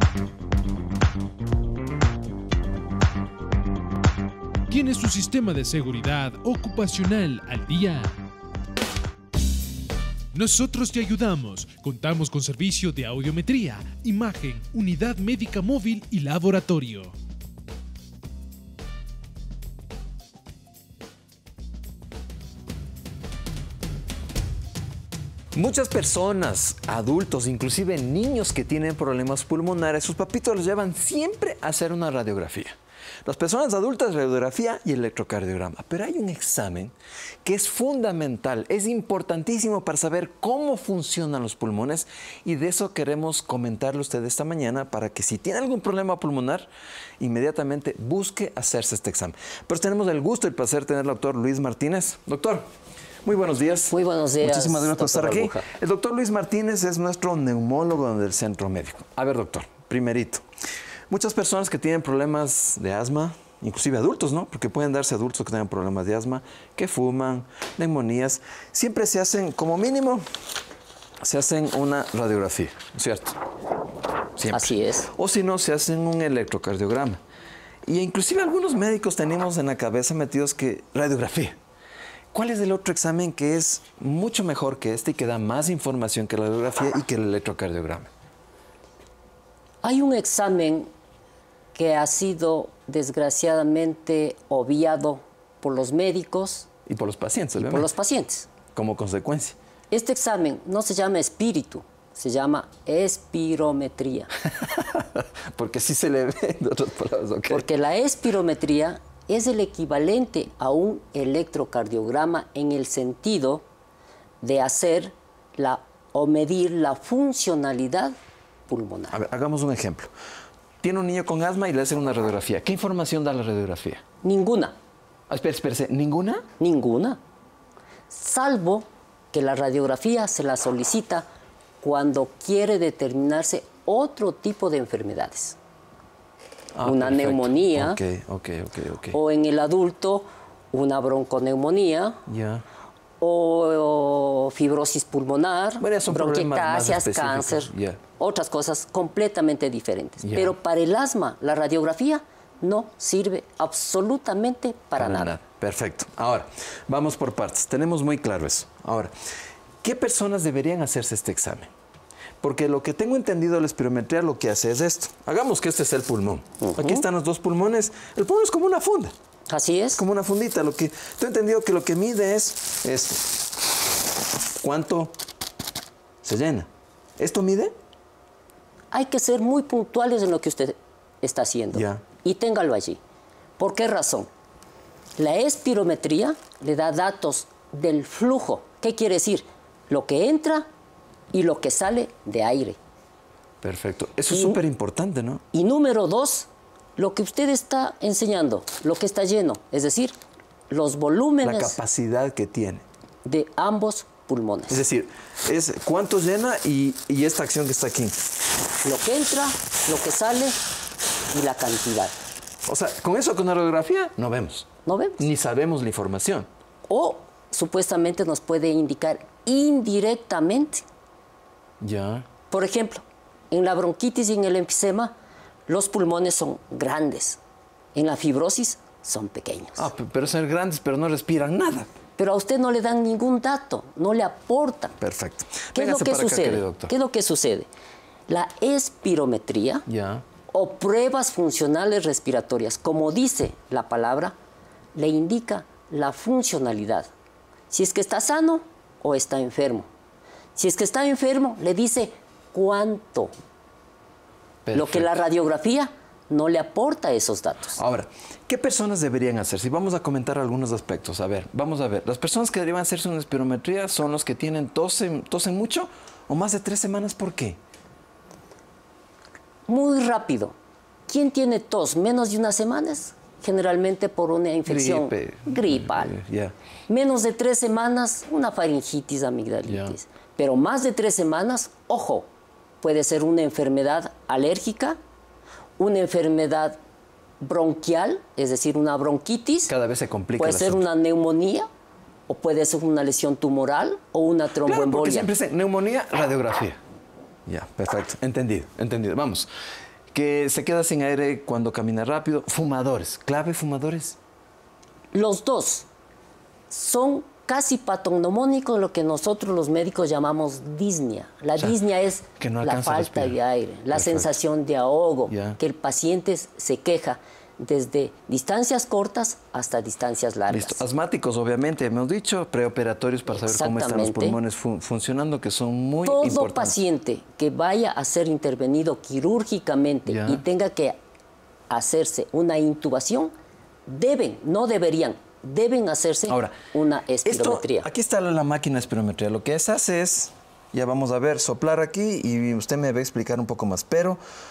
¿Tiene su sistema de seguridad ocupacional al día? Nosotros te ayudamos. Contamos con servicio de audiometría, imagen, unidad médica móvil y laboratorio. Muchas personas, adultos, inclusive niños que tienen problemas pulmonares, sus papitos los llevan siempre a hacer una radiografía. Las personas adultas, radiografía y electrocardiograma. Pero hay un examen que es fundamental, es importantísimo para saber cómo funcionan los pulmones y de eso queremos comentarle a usted esta mañana para que si tiene algún problema pulmonar, inmediatamente busque hacerse este examen. Pero tenemos el gusto y el placer de tener al doctor Luis Martínez. Doctor, muy buenos días. Muy buenos días. Muchísimas gracias por estar aquí. El doctor Luis Martínez es nuestro neumólogo del centro médico. A ver, doctor, primerito. Muchas personas que tienen problemas de asma, inclusive adultos, ¿no? Porque pueden darse adultos que tengan problemas de asma, que fuman, neumonías, siempre se hacen, como mínimo, se hacen una radiografía, ¿cierto? Siempre. Así es. O si no, se hacen un electrocardiograma. Y inclusive algunos médicos tenemos en la cabeza metidos que radiografía. ¿Cuál es el otro examen que es mucho mejor que este y que da más información que la radiografía y que el electrocardiograma? Hay un examen que ha sido desgraciadamente obviado por los médicos Y por los pacientes, y por los pacientes. como consecuencia. Este examen no se llama espíritu, se llama espirometría. Porque sí se le ve, en otras palabras, ¿ok? Porque la espirometría es el equivalente a un electrocardiograma en el sentido de hacer la, o medir la funcionalidad pulmonar. A ver, hagamos un ejemplo. Tiene un niño con asma y le hacen una radiografía. ¿Qué información da la radiografía? Ninguna. Ah, espera, ¿ninguna? Ninguna. Salvo que la radiografía se la solicita cuando quiere determinarse otro tipo de enfermedades. Ah, una perfecto. neumonía Ok, ok, ok, ok. o en el adulto una bronconeumonía Ya. o, o fibrosis pulmonar, Bueno, bronquiectasias, cáncer, otras cosas completamente diferentes. Pero para el asma, la radiografía no sirve absolutamente para, nada. Perfecto. Ahora, vamos por partes. Tenemos muy claro eso. Ahora, ¿qué personas deberían hacerse este examen? Porque lo que tengo entendido de la espirometría lo que hace es esto. Hagamos que este es el pulmón. Aquí están los dos pulmones. El pulmón es como una funda, Así es. como una fundita. Lo que tengo entendido que lo que mide es esto. ¿Cuánto se llena? ¿Esto mide? Hay que ser muy puntuales en lo que usted está haciendo. Ya. Y téngalo allí. ¿Por qué razón? La espirometría le da datos del flujo. ¿Qué quiere decir? Lo que entra y lo que sale de aire. Perfecto. Eso es súper importante, ¿no? Y número dos, lo que usted está enseñando, lo que está lleno, es decir, los La volúmenes capacidad que tiene. de ambos pulmones. Es decir, es cuánto llena y, y esta acción que está aquí. Lo que entra, lo que sale y la cantidad. O sea, con eso, con la radiografía, no vemos. ¿No vemos? Ni sabemos la información. O supuestamente nos puede indicar indirectamente. Ya. Por ejemplo, en la bronquitis y en el enfisema, los pulmones son grandes. En la fibrosis son pequeños. Ah, pero ser grandes, pero no respiran nada. Pero a usted no le dan ningún dato, no le aportan. Perfecto. ¿Qué es lo que acá, sucede? doctor. ¿Qué es lo que sucede? La espirometría Ya. o pruebas funcionales respiratorias, como dice la palabra, le indica la funcionalidad. Si es que está sano o está enfermo. Si es que está enfermo, le dice cuánto. Lo que la radiografía no le aporta esos datos. Ahora, ¿qué personas deberían hacer? Si vamos a comentar algunos aspectos. A ver, vamos a ver. Las personas que deberían hacerse una espirometría son los que tienen tosen, tosen mucho o más de tres semanas. ¿Por qué? Muy rápido. ¿Quién tiene tos menos de unas semanas? Generalmente por una infección Gripe. gripal. Ya. Menos de tres semanas, una faringitis, amigdalitis. Pero más de tres semanas, ojo, puede ser una enfermedad alérgica, una enfermedad bronquial, es decir, una bronquitis. Cada vez se complica Puede ser una neumonía o puede ser una lesión tumoral o una Claro, porque tromboembolia. siempre es neumonía, radiografía. Ya, perfecto. Entendido, entendido. Vamos. Que se queda sin aire cuando camina rápido. Fumadores. Clave fumadores. Los dos son casi patognomónicos lo que nosotros los médicos llamamos disnea. La sea, disnea es que no la falta de aire, la Perfecto. sensación de ahogo, que el paciente se queja desde distancias cortas hasta distancias largas. Listo. Asmáticos, obviamente, hemos dicho. Preoperatorios para saber cómo están los pulmones fun- funcionando, que son muy Todo importantes. paciente que vaya a ser intervenido quirúrgicamente y tenga que hacerse una intubación, deben, no deberían, deben hacerse Ahora, una Esto, espirometría. aquí está la máquina de espirometría. Lo que se hace es, ya vamos a ver, soplar aquí y usted me va a explicar un poco más. Pero,